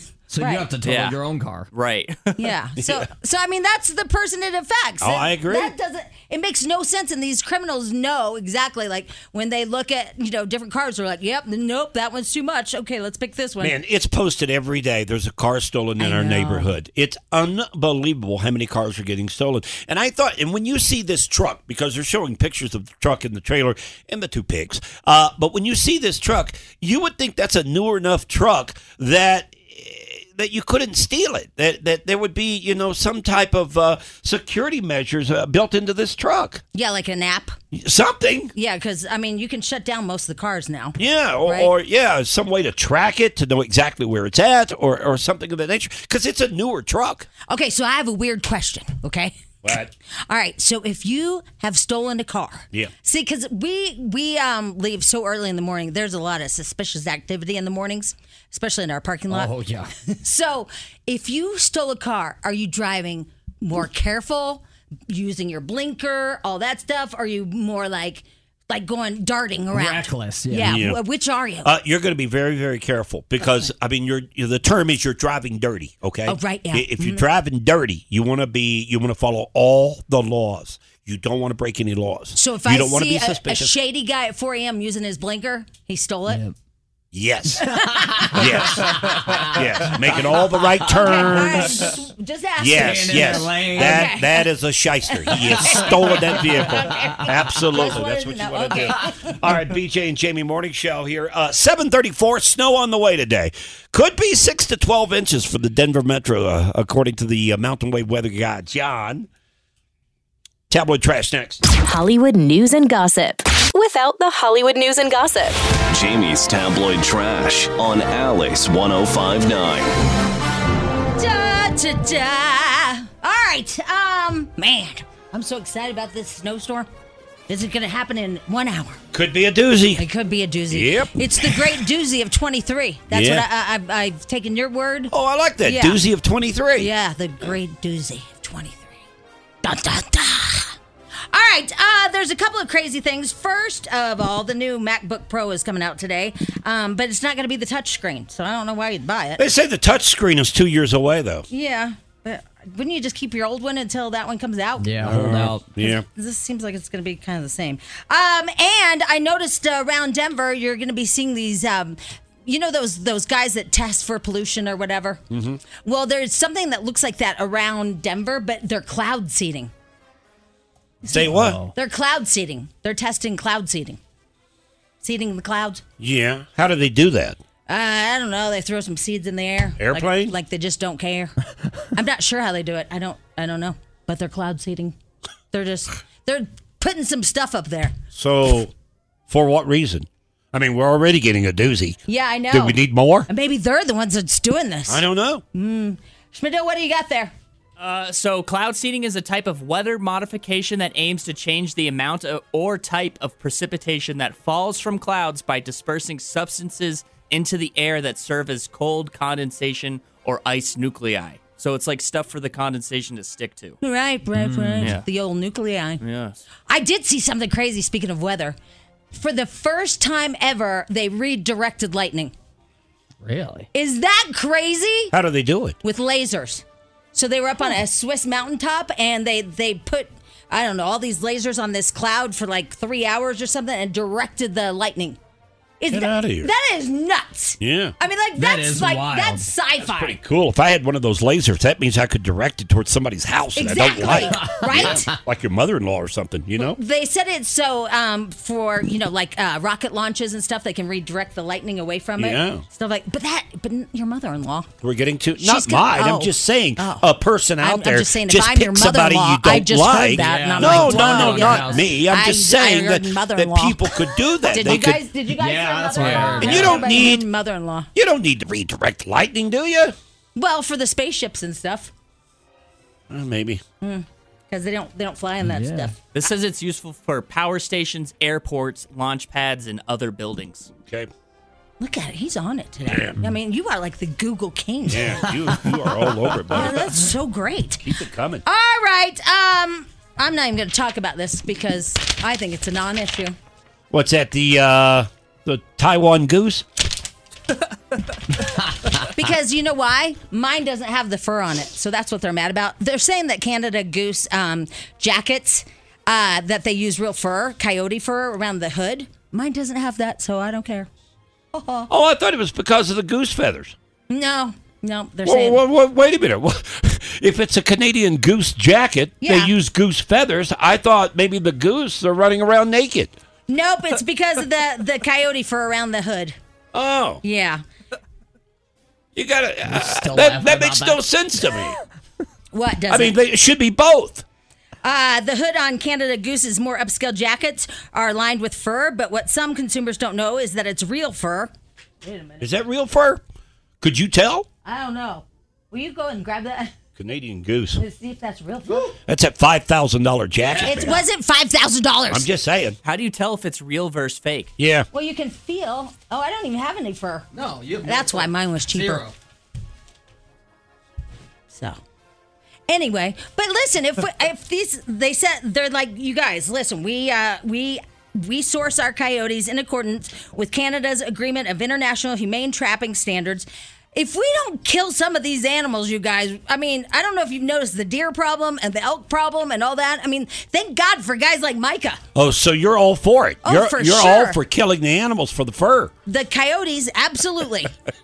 So Right. you have to total Yeah. your own car. right. Yeah. So Yeah. so I mean that's the person it affects. Oh, It- I agree. That doesn't it makes no sense and these criminals know exactly like when they look at, you know, different cars they're like, "Yep, nope, that one's too much. Okay, let's pick this one." Man, it's posted every day. There's a car stolen in our neighborhood. It's unbelievable how many cars are getting stolen. And I thought, and when you see this truck, because they're showing pictures of the truck and the trailer and the two pigs, uh, but when you see this truck, you would think that's a newer enough truck that that you couldn't steal it. That that there would be you know some type of uh, security measures uh, built into this truck. Yeah, like an app. Something. Yeah, cuz I mean, you can shut down most of the cars now. Yeah, or, Right. or yeah, some way to track it to know exactly where it's at, or or something of that nature. Because it's a newer truck. Okay, so I have a weird question, okay? What? All right, so if you have stolen a car, Yeah. See, because we we um leave so early in the morning. There's a lot of suspicious activity in the mornings, especially in our parking lot. Uh-huh. Oh yeah. So if you stole a car, are you driving more careful, using your blinker, all that stuff? Are you more like like going darting around? Reckless, Yeah. yeah. Yeah. wh- Which are you? Uh, you're going to be very, very careful because I mean, you're, you the term is you're driving dirty. Okay. Oh, right, yeah. I- If you're Mhm. driving dirty, you want to be, you want to follow all the laws. You don't want to break any laws. so if you I don't want to see be a, a suspicious. shady guy at 4 a.m. using his blinker, he stole it. yes. yes. Yes. Making all the right turns. Just, just ask. Yes, yes. That that is a shyster. He has stolen that vehicle. Absolutely. That's what you want to do. All right, BJ and Jamie morning show here. Uh 734 snow on the way today. Could be 6 to 12 inches for the Denver Metro uh, according to the uh, Mountain Wave weather guy John. Tabloid trash next. Hollywood news and gossip without the Hollywood news and gossip. Jamie's tabloid trash on Alice 1059. Da, da, da. All right. Um, man, I'm so excited about this snowstorm. This is going to happen in one hour. Could be a doozy. It could be a doozy. Yep. It's the great doozy of 23. That's Yeah. what I, I, I've taken your word. Oh, I like that. Doozy of 23. Yeah, the great doozy of 23. Dun, dun, dun. All right, uh, there's a couple of crazy things. First of all, the new MacBook Pro is coming out today, um, but it's not going to be the touchscreen, so I don't know why you'd buy it. They say the touch screen is 2 years away though. Yeah, but wouldn't you just keep your old one until that one comes out? Uh, Yeah. This seems like it's going to be kind of the same. Um, and I noticed uh, around Denver, you're going to be seeing these. Um, you know those those guys that test for pollution or whatever. Mhm. Well, there's something that looks like that around Denver, but they're cloud seeding. Say what? They're cloud seeding. They're testing cloud seeding. Seeding the clouds. Yeah. How do they do that? Uh, I don't know. They throw some seeds in the air. Like- Airplane? Like, they just don't care. I'm not sure how they do it. I don't. I don't know. But they're cloud seeding. They're just they're putting some stuff up there. So, for what reason? I mean, we're already getting a doozy. Yeah, I know. Do we need more? And Maybe they're the ones that's doing this. I don't know. Mm. Schmidl, what do you got there? Uh, so, cloud seeding is a type of weather modification that aims to change the amount o- or type of precipitation that falls from clouds by dispersing substances into the air that serve as cold condensation or ice nuclei. So, it's like stuff for the condensation to stick to. Right, right, right. Mm, yeah. The old nuclei. Yes. I did see something crazy. Speaking of weather, for the first time ever, they redirected lightning. Really? Is that crazy? How do they do it? With lasers. So they were up on a Swiss mountaintop and they they put I don't know all these lasers on this cloud for like three hours or something and directed the lightning. Is Get that, outta here. That is nuts. Yeah. I mean, like That that's is like wild. that's sci-fi. Cool. If I had one of those lasers, that means I could direct it towards somebody's house Exactly, that I don't like. right? Yeah, like your mother-in-law or something, you know? They said it so um, for you know like uh, rocket launches and stuff. They can redirect the lightning away from it. Yeah. Stuff like, but that, but n- your mother-in-law. We're getting to She's not gonna- mine. oh. I'm just saying Oh. a person out I'm- I'm there just saying, if I'm pick your somebody you mother-in-law, don't I just heard like. that, and I'm no, like, no, no, wow. not me. I'm I- just I saying heard that, that mother-in-law. people could do that. Did They you could- guys? did you guys? hear mother-in-law? And you don't Everybody need heard mother-in-law. you don't need to redirect lightning, do you? Well, for the spaceships and stuff, Uh, maybe. because they don't they don't fly in that stuff. This says it's useful for power stations, airports, launch pads, and other buildings. Okay. Look at it. He's on it today. Yeah. I mean, you are like the Google king. Yeah, you, you are all over it, Oh, buddy. that's so great. Keep it coming. All right. Um, I'm not even going to talk about this because I think it's a non-issue. What's that? The uh, the Taiwan goose? Because you know why? Mine doesn't have the fur on it, so that's what they're mad about. They're saying that Canada goose um, jackets uh, that they use real fur, coyote fur around the hood. Mine doesn't have that, so I don't care. Oh, I thought it was because of the goose feathers. No, no, they're Whoa, saying whoa, whoa, wait a minute. If it's a Canadian goose jacket, Yeah. they use goose feathers. I thought maybe the goose are running around naked. nope. It's because of the the coyote fur around the hood. Oh, Yeah. you gotta. uh, still that laughing that about makes that. no sense to me. What does I mean, they, it should be both. Uh, the hood on Canada Goose's more upscale jackets are lined with fur, but what some consumers don't know is that it's real fur. Is that real fur? Could you tell? I don't know. Will you go and grab that Canadian goose. to see if that's real fur? That's that five thousand dollar jacket. it man. wasn't five thousand I'm dollars. just saying. How do you tell if it's real versus fake? Yeah. Well, you can feel. Oh, I don't even have any fur. No, you. Have That's why mine was cheaper. Zero. So. Anyway, but listen, if if these they said they're like you guys, listen, we uh we we source our coyotes in accordance with Canada's agreement of international humane trapping standards. If we don't kill some of these animals, you guys, I mean, I don't know if you've noticed the deer problem and the elk problem and all that. I mean, thank God for guys like Micah. Oh, so you're all for it. Oh, you're for you're sure. all for killing the animals for the fur. The coyotes, absolutely.